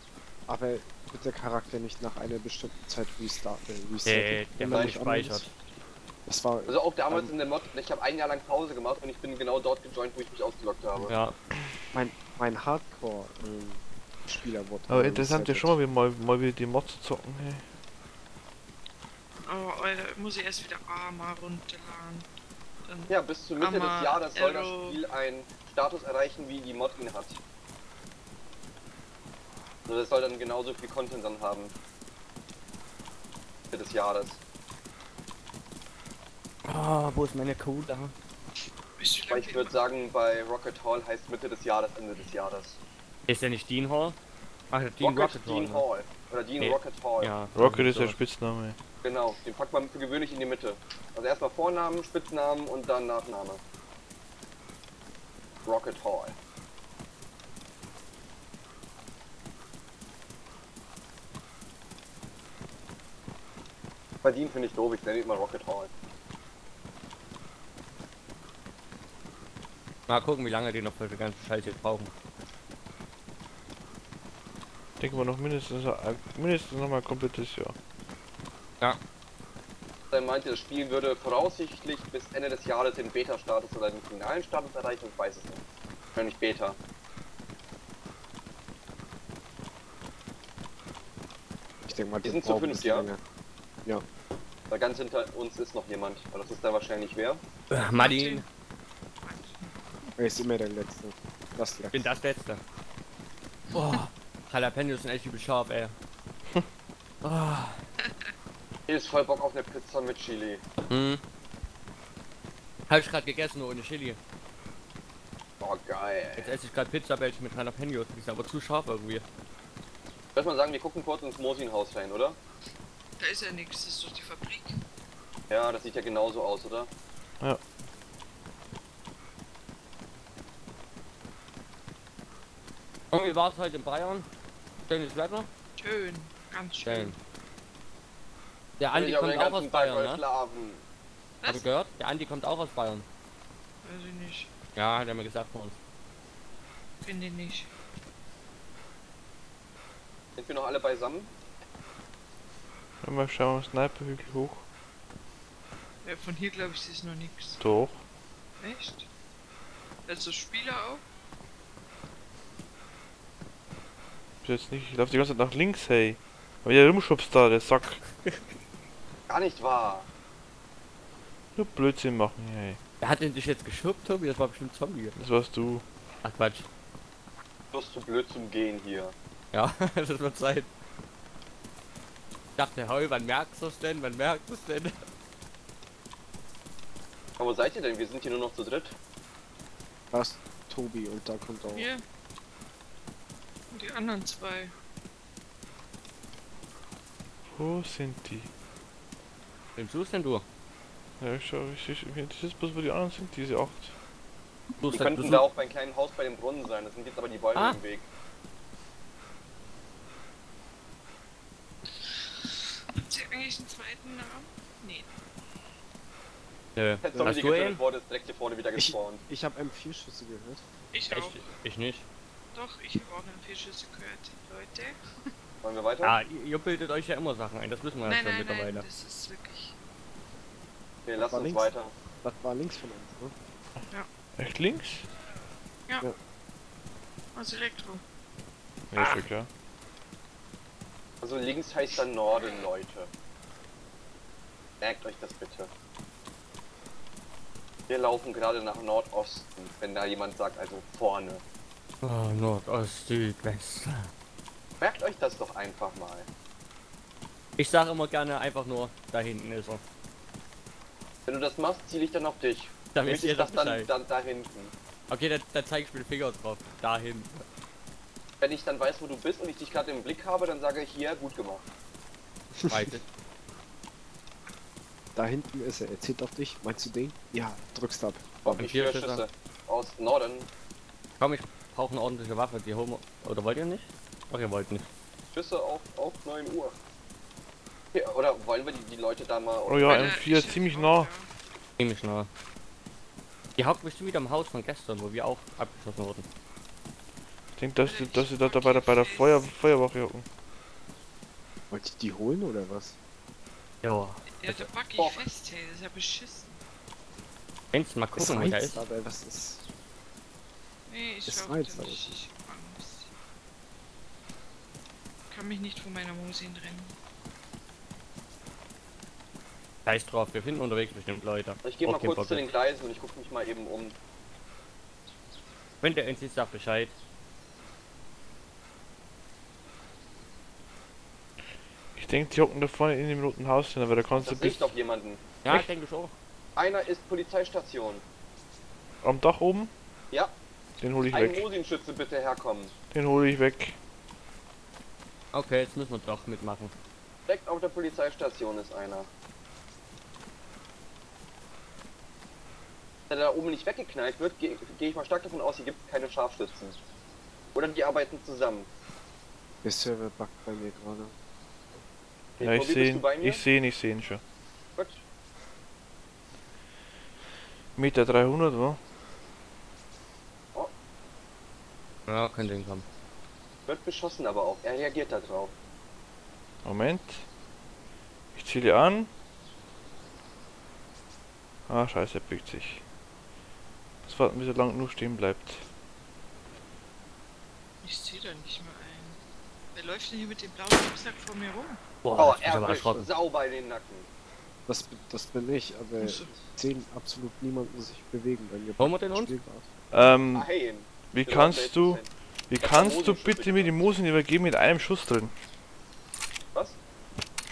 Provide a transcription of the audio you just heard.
Aber wird der Charakter nicht nach einer bestimmten Zeit restart, äh, Der, resettet? der wenn man wird nicht ist? Das war Also auch damals Ähm. in der Mod, ich habe ein Jahr lang Pause gemacht und ich bin genau dort gejoint, wo ich mich ausgeloggt habe. Ja. mein, mein Hardcore-Spieler wurde. Aber äh, interessant ja schon mal, wie mal, mal wieder die Mods zu zocken, hey. Oh, Alter, muss ich erst wieder Arma runterladen. Dann Ja, bis zur Mitte Hammer, des Jahres soll das. Spiel einen Status erreichen, wie die Mod ihn hat. Also das soll dann genauso viel Content dann haben. Mitte des Jahres. Ah, wo ist meine Cola? Aber ich würde sagen, bei Rocket Hall heißt Mitte des Jahres, Ende des Jahres. Ist der nicht Dean Hall? Ach, der Dean Rocket, Rocket, Dean ne? Hall. Oder Dean Nee. Rocket Hall. Ja. Rocket ist der Spitzname. Genau, den packt man für gewöhnlich in die Mitte. Also erstmal Vornamen, Spitznamen und dann Nachname. Rocket Hall. Bei Dean finde ich doof, ich nenne ihn immer Rocket Hall. Mal gucken, wie lange die noch für die ganze Scheiße jetzt brauchen. Ich denke mal noch mindestens, mindestens noch mal komplettes Jahr. Dann meinte, das Spiel würde voraussichtlich bis Ende des Jahres den Beta-Status oder den finalen Status erreichen, ich weiß es nicht. Wahrscheinlich Beta. Ich denke mal, das sind zu fünft, bisschen ja? Da ganz hinter uns ist noch jemand. Aber das ist dann wahrscheinlich wer? Äh, Martin, Er ist immer der Letzte. Das ich Letzte. bin das Letzte. Boah, Jalapenos sind echt übel scharf, ey. Oh, Hier ist voll Bock auf eine Pizza mit Chili. hm. Hab ich gerade gegessen, nur ohne Chili. Oh geil. Jetzt esse ich gerade Pizzabällchen mit Jalapenos. Die ist aber zu scharf irgendwie. Lass mal sagen, wir gucken kurz ins Mosin-Haus rein, oder? Ist ja nichts, das ist doch die Fabrik. Ja, das sieht ja genauso aus, oder? Und wie war es heute in Bayern? Schönes Wetter? Schön, ganz schön. Schön. Der Andi kommt auch aus Bayern, ne? schlafen. Hab ich Was? gehört? Der Andi kommt auch aus Bayern. Weiß ich nicht. Ja, hat er mir gesagt von uns. Finde ich nicht. Sind wir noch alle beisammen? Wenn wir schauen, Sniperhügel hoch. Ja, von hier glaube ich ist noch nichts. Doch. Echt? Also Spieler auch? Bis jetzt nicht. Ich laufe die ganze Zeit nach links, hey. Aber der rumschubst da, der Sack. Gar nicht wahr. Nur Blödsinn machen, hey. Wer hat denn dich jetzt geschubbt, Tobi? Das war bestimmt Zombie. Das warst du. Ach Quatsch. Du bist zu blöd zum Gehen hier. Ja, das wird Zeit. Ich dachte, heu, wann merkst du es denn? Wann merkst du es denn? Aber wo seid ihr denn? Wir sind hier nur noch zu dritt. Ist Tobi und da kommt auch. Hier. Und die anderen zwei. Wo sind die? Wem suchst denn du? Ja, ich schau, ich, ich, das ist bloß, wo die anderen sind, diese acht. Die könnten da auch beim kleinen Haus bei dem Brunnen sein. Das sind jetzt aber die Bäume Ah. im Weg. Eigentlich einen zweiten Namen? Nee. Nö. Hast du ihn? wurde, ist direkt hier vorne wieder Ich, gespawnt. ich habe M4-Schüsse gehört. Ich auch. Ich, ich nicht. Doch, ich habe auch einen Vierschüsse gehört. Leute. Wollen wir weiter? Ah, ihr, ihr bildet euch ja immer Sachen ein, das wissen wir ja nein, schon nein, mittlerweile. nein, das ist wirklich. Okay, lass war uns links. weiter. Das war links von uns, ne? Echt links? Also Elektro. Ja, ist ja klar. Also links heißt dann Norden, Leute. Merkt euch das bitte. Wir laufen gerade nach Nordosten, wenn da jemand sagt, also vorne. Oh, Nordost, Südwest. Merkt euch das doch einfach mal. Ich sag immer gerne einfach nur, da hinten ist er. Wenn du das machst, ziele ich dann auf dich. Da Für wisst mich ihr ist das dann, dann da hinten. Okay, da, da zeig ich mir den Finger drauf. Da hinten. Wenn ich dann weiß, wo du bist und ich dich gerade im Blick habe, dann sage ich hier, gut gemacht. Weite. Da hinten ist er. Er zählt auf dich. Meinst du den? Ja, drückst ab. Auf Wie ich vier Schüsse? Schüsse. Aus Norden. Komm, ich brauche eine ordentliche Waffe. Die holen wir. Oder wollt ihr nicht? Ach, ihr wollt nicht. Schüsse auf, auf 9 Uhr. Ja, oder wollen wir die, die Leute da mal... Oh ja, Meine- M4 ich- ziemlich nah. Ziemlich nah. Die hockt bestimmt wieder im Haus von gestern, wo wir auch abgeschossen wurden. denke, dass sie, dass sie da, da bei der, bei der Feuer, Feuerwache hocken. Wollt ihr die holen oder was? Ja. Ja, da pack ich Boah. fest, hey, das ist ja beschissen. Kannst du mal gucken, wo der ist? aber, was ist... Nee, ich reizt nicht. Ich hab Angst. Kann mich nicht von meiner Musin trennen. Scheiß drauf, wir finden unterwegs bestimmt Leute. Ich gehe mal kein kurz zu Problem. den Gleisen und ich gucke mich mal eben um. Wenn der uns ist, sagt Bescheid. Denke, die hocken da vorne in dem roten Haus drin, aber da kannst du Das bis ich doch jemanden. Ja, Echt? denke ich auch. Einer ist Polizeistation. am Dach oben. Ja. Den hole ich Ein weg. Mosinschütze bitte herkommen. Den hole ich weg. Okay, jetzt müssen wir doch mitmachen. Direkt auf der Polizeistation ist einer. Wenn er da oben nicht weggeknallt wird, gehe geh ich mal stark davon aus, hier gibt es keine Scharfschützen. Oder die arbeiten zusammen. Der Server buggt bei mir gerade. Okay, Ja, ich sehe ihn. Ich sehe ihn, ich sehe ihn schon. Gut. Meter 300, wa? Ja, könnte hinkommen. Wird beschossen aber auch. Er reagiert da drauf. Moment. Ich ziele an. Ah, scheiße, er biegt sich. Das warten, bis er lang nur stehen bleibt. Ich sehe da nicht mehr ein. Wer läuft denn hier mit dem blauen Rucksack vor mir rum? Boah, Oh, er erschrocken. sauber in den Nacken. Das, b- das bin ich, aber Achso. sehen absolut niemanden sich bewegen bei mir. Holen wir den uns? Spielgrad. Ähm, Nein. wie kannst du, wie Ich kannst du bitte mir die Mosen übergeben mit einem Schuss drin? Was?